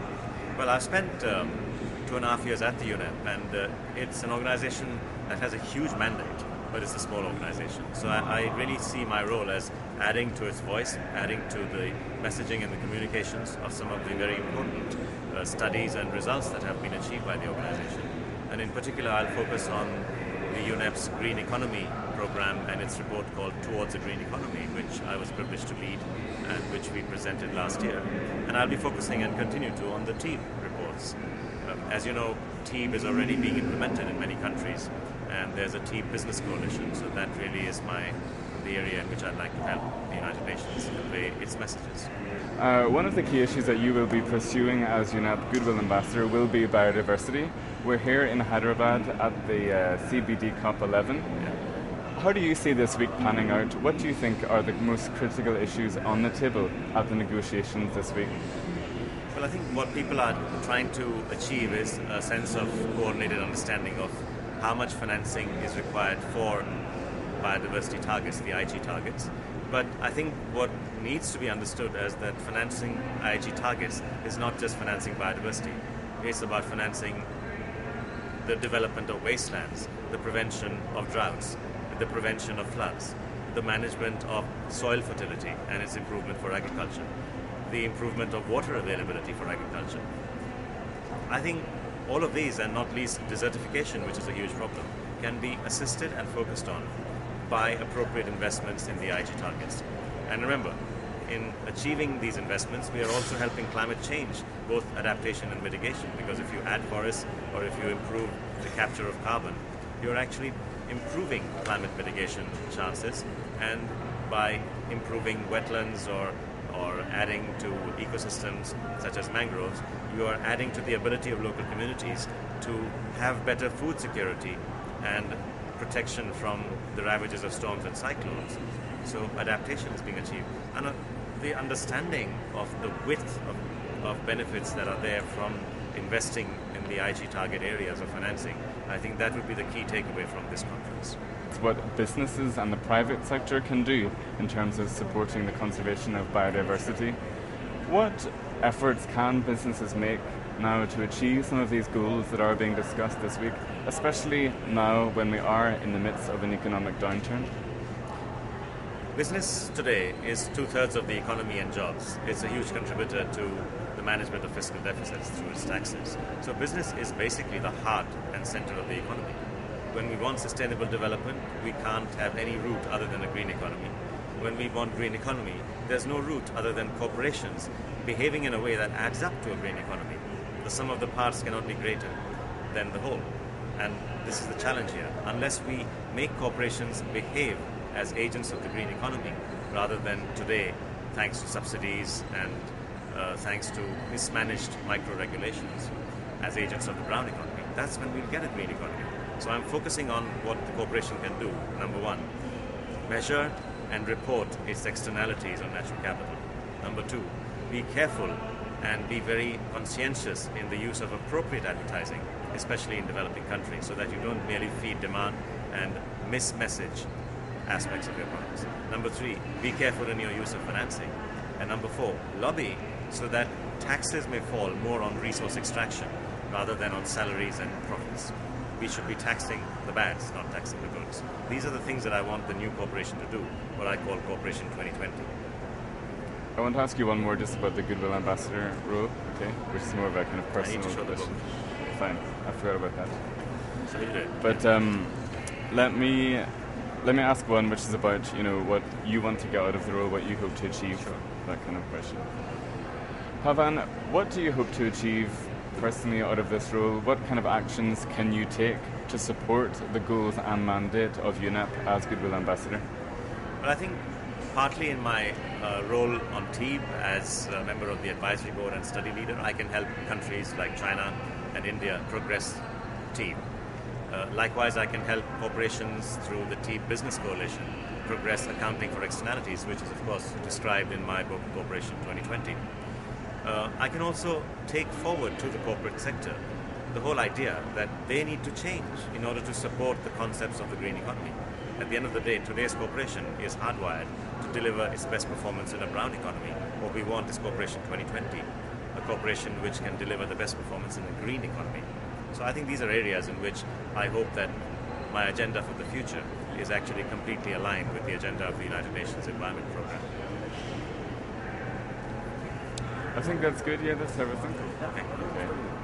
Well, I've spent um, two and a half years at the UNEP, and uh, it's an organization that has a huge mandate, but it's a small organization. So I, I, really see my role as adding to its voice, adding to the messaging and the communications of some of the very important uh, studies and results that have been achieved by the organization. And in particular, I'll focus on the UNEP's Green Economy program and its report called Towards a Green Economy, which I was privileged to lead and which we presented last year. And I'll be focusing and continue to on the TEEB reports. Um, as you know, TEEB is already being implemented in many countries, and there's a TEEB business coalition, so that really is my the area in which I'd like to help the United Nations convey its messages. Uh, one of the key issues that you will be pursuing as UNEP Goodwill Ambassador will be biodiversity. We're here in Hyderabad at the uh, CBD COP11. How do you see this week panning out? What do you think are the most critical issues on the table at the negotiations this week? Well, I think what people are trying to achieve is a sense of coordinated understanding of how much financing is required for biodiversity targets, the Aichi targets. But I think what needs to be understood is that financing Aichi targets is not just financing biodiversity. It's about financing the development of wastelands, the prevention of droughts, the prevention of floods, the management of soil fertility and its improvement for agriculture, the improvement of water availability for agriculture. I think all of these, and not least desertification, which is a huge problem, can be assisted and focused on by appropriate investments in the Aichi targets. And remember, in achieving these investments, we are also helping climate change, both adaptation and mitigation, because if you add forests or if you improve the capture of carbon, you're actually improving climate mitigation chances and by improving wetlands or or adding to ecosystems such as mangroves, you are adding to the ability of local communities to have better food security and protection from the ravages of storms and cyclones. So adaptation is being achieved. And uh, the understanding of the width of, of benefits that are there from investing in the Aichi target areas of financing, I think that would be the key takeaway from this conference. It's what businesses and the private sector can do in terms of supporting the conservation of biodiversity. What efforts can businesses make now to achieve some of these goals that are being discussed this week, especially now when we are in the midst of an economic downturn? Business today is two thirds of the economy and jobs. It's a huge contributor to the management of fiscal deficits through its taxes. So, business is basically the heart and center of the economy. When we want sustainable development, we can't have any route other than a green economy. When we want green economy, there's no route other than corporations behaving in a way that adds up to a green economy. The sum of the parts cannot be greater than the whole. And this is the challenge here. Unless we make corporations behave as agents of the green economy rather than today, thanks to subsidies and uh, thanks to mismanaged micro regulations, as agents of the brown economy, that's when we'll get a green economy. So I'm focusing on what the corporation can do. Number one, measure and report its externalities on natural capital. Number two, be careful and be very conscientious in the use of appropriate advertising, especially in developing countries, so that you don't merely feed demand and mismessage aspects of your products. Number three, be careful in your use of financing. And number four, lobby so that taxes may fall more on resource extraction rather than on salaries and profits. We should be taxing the bads, not taxing the goods. These are the things that I want the new corporation to do, what I call Corporation 2020. I want to ask you one more just about the Goodwill Ambassador role, okay, which is more of a kind of personal I need to show question. Fine, I forgot about that. So you do it. But um, let me let me ask one, which is about you know what you want to get out of the role, what you hope to achieve, that kind of question. Pavan, what do you hope to achieve personally out of this role? What kind of actions can you take to support the goals and mandate of UNEP as Goodwill Ambassador? Well, I think partly in my uh, role on TEEB as a member of the advisory board and study leader, I can help countries like China and India progress TEEB. Uh, likewise, I can help corporations through the TEEB Business Coalition progress accounting for externalities, which is, of course, described in my book, Corporation 2020. Uh, I can also take forward to the corporate sector the whole idea that they need to change in order to support the concepts of the green economy. At the end of the day, today's corporation is hardwired to deliver its best performance in a brown economy. What we want is Corporation 2020, a corporation which can deliver the best performance in a green economy. So I think these are areas in which I hope that my agenda for the future is actually completely aligned with the agenda of the United Nations Environment Programme. I think that's good. Yeah, that's everything. Okay. Okay.